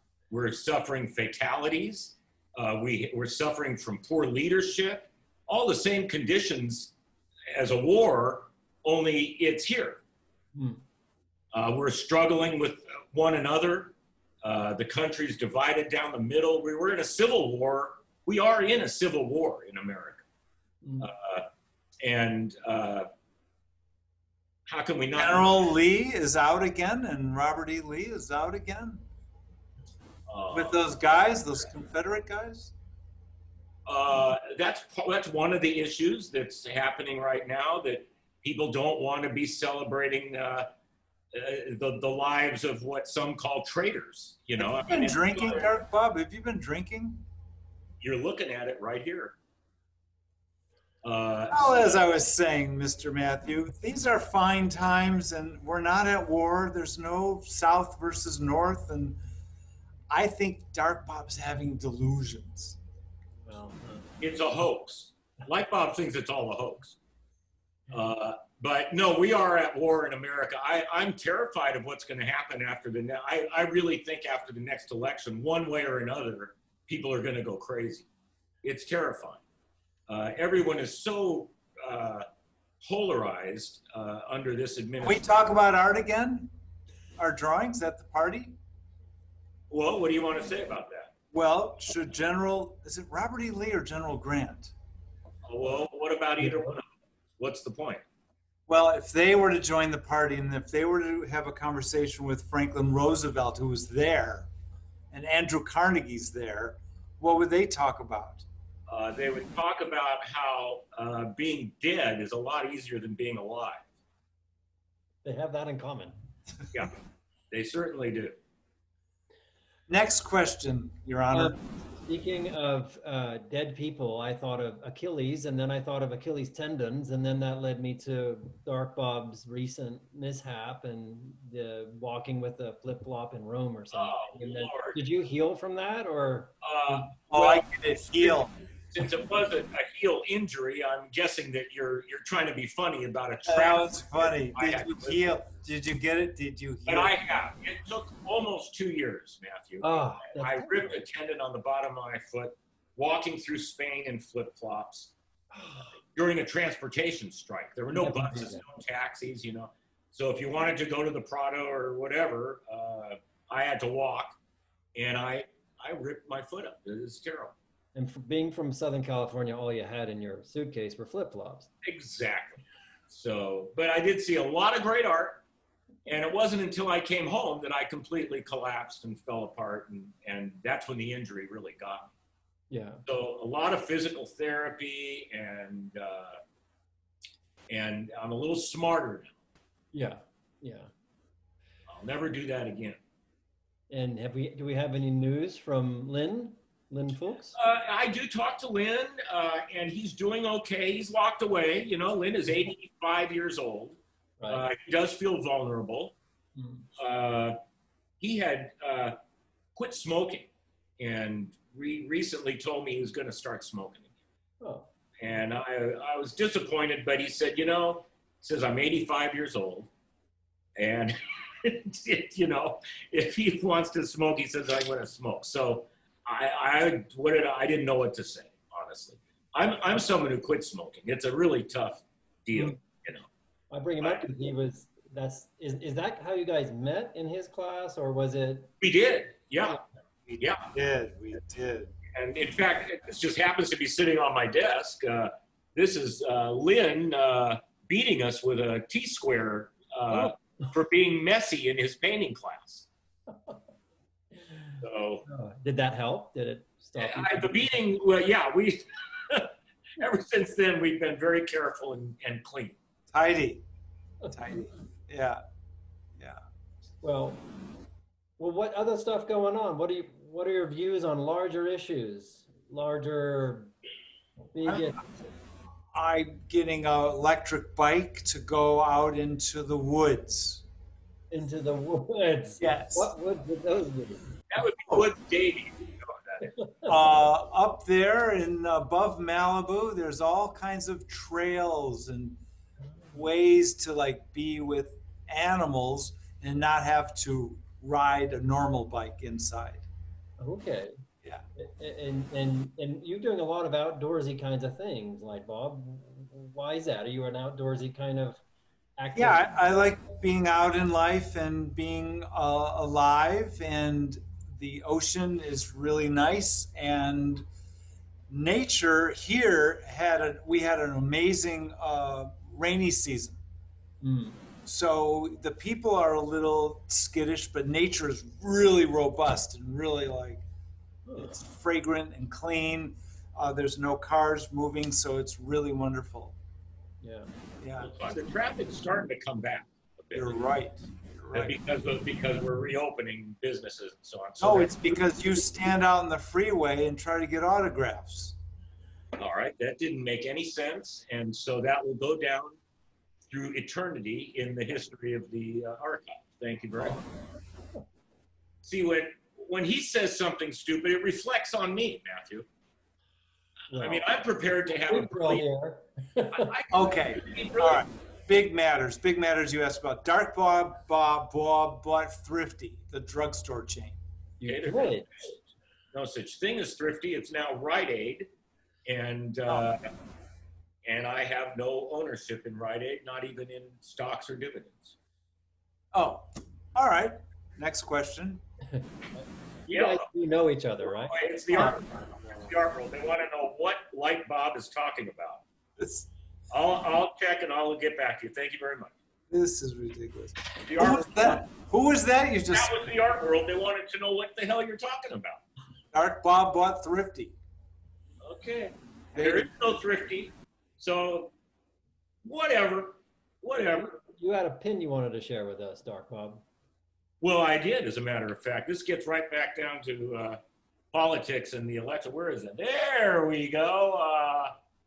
We're suffering fatalities. Uh, we we're suffering from poor leadership. All the same conditions as a war, only it's here. Hmm. Uh, we're struggling with one another. Uh, the country's divided down the middle. We were in a civil war we are in a civil war in America. Mm. Uh, and uh, how can we not? General Lee is out again, and Robert E. Lee is out again uh, with those guys, those Confederate guys. uh, that's that's one of the issues that's happening right now. That people don't want to be celebrating uh, uh, the the lives of what some call traitors. You know, I Have you been mean, it's- drinking, Dark Bob? Have you been drinking? You're looking at it right here. Uh, Well, as I was saying, Mr. Matthew, these are fine times, and we're not at war. There's no South versus North, and I think Dark Bob's having delusions. Well, uh, it's a hoax. like Bob thinks it's all a hoax. Uh, but no, we are at war in America. I, I'm terrified of what's going to happen after the. Ne- I, I really think after the next election, one way or another, people are going to go crazy. It's terrifying. Uh, everyone is so uh, polarized uh, under this Can we talk about art again? Our drawings at the party? Well, what do you want to say about that? Well, should General, is it Robert E. Lee or General Grant? Oh, Well, what about either one of them? What's the point? Well, if they were to join the party and if they were to have a conversation with Franklin Roosevelt, who was there, and Andrew Carnegie's there, what would they talk about? Uh, they would talk about how uh, being dead is a lot easier than being alive. They have that in common. Yeah, they certainly do. Next question, Your Honor. Um, Speaking of uh, dead people, I thought of Achilles, and then I thought of Achilles tendons, and then that led me to Dark Bob's recent mishap and the walking with a flip flop in Rome or something. Oh, And then- did you heal from that, or Uh, oh, I get it. Heal. Since it was a, a heel injury, I'm guessing that you're you're trying to be funny about a That was funny. Did you heal? Did you get it? Did you But heal? I have. It took almost two years, Matthew. oh, I ripped a tendon on the bottom of my foot walking through Spain in flip flops during a transportation strike. There were no buses, no taxis, you know. So if you wanted to go to the Prado or whatever, uh, I had to walk, and I I ripped my foot up. It was terrible. And for being from Southern California, all you had in your suitcase were flip flops. Exactly. So, but I did see a lot of great art, and it wasn't until I came home that I completely collapsed and fell apart, and and that's when the injury really got me. Yeah. So a lot of physical therapy, and uh, and I'm a little smarter now. Yeah. Yeah. I'll never do that again. And have we? Do we have any news from Lynn? Lynn Foulkes? Uh, I do talk to Lynn, uh, and he's doing okay. He's locked away. You know, Lynn is 85 years old. Right. Uh, he does feel vulnerable. Mm. uh, he had uh, quit smoking and re- recently told me he was going to start smoking. again. Oh. And I, I was disappointed, but he said, you know, he says, I'm 85 years old. And, you know, if he wants to smoke, he says, I'm going to smoke. So I, I, what did I, I didn't know what to say, honestly. I'm, I'm someone who quit smoking. It's a really tough deal. you know. I bring him up because he was. That's is is that how you guys met in his class, or was it? We did. Yeah. Yeah. did. We did. And in fact, this just happens to be sitting on my desk. Uh, this is uh, Lynn uh, beating us with a T square uh, for being messy in his painting class. So Uh, did that help? Did it stop? you? I, the beating, well, yeah, we ever since then we've been very careful and, and clean. Tidy. Tidy. Yeah. Yeah. Well, well, what other stuff going on? What do you? What are your views on larger issues? Larger, big. I'm getting an electric bike to go out into the woods. into the woods. Yes. What woods would those be? That would be Wood Davy. You know, that- Uh, up there in above Malibu, there's all kinds of trails and ways to like be with animals and not have to ride a normal bike inside. Okay. Yeah. And and and you're doing a lot of outdoorsy kinds of things, like Bob. Why is that? Are you an outdoorsy kind of active? Yeah, I, I like being out in life and being uh, alive, and the ocean is really nice. And nature here had a we had an amazing uh, rainy season. Mm. So the people are a little skittish, but nature is really robust and really like it's fragrant and clean. Uh, there's no cars moving, so it's really wonderful. Yeah. Yeah, The traffic's starting to come back. a bit. you're right. You're And right. because of, because we're reopening businesses and so on. So No, it's because you stand out in the freeway and try to get autographs. All right, that didn't make any sense, and so that will go down through eternity in the history of the uh, archive. Thank you very much. See, when when he says something stupid, it reflects on me, Matthew. I mean, I'm prepared to have a We're all brilliant. here. I- I- Okay, all right. Big matters. Big matters. You asked about Dark Bob, Bob, Bob, bought Thrifty, the drugstore chain. You Okay, did. no such thing as thrifty. It's now Rite Aid, and uh, and I have no ownership in Rite Aid, not even in stocks or dividends. Oh, all right. Next question. You guys do know each other, right? It's the art. It's the art world. They want to know what Light Bob is talking about. This, I'll I'll check and I'll get back to you. Thank you very much. this is ridiculous. The Who art was that? Who was that? You just That was the art world. They wanted to know what the hell you're talking about. Dark Bob bought Thrifty. Okay. There is no thrifty. So whatever. Whatever. You had a pin you wanted to share with us, Dark Bob. Well, I did, as a matter of fact. This gets right back down to uh, politics and the election. Where is it? There we go. Uh,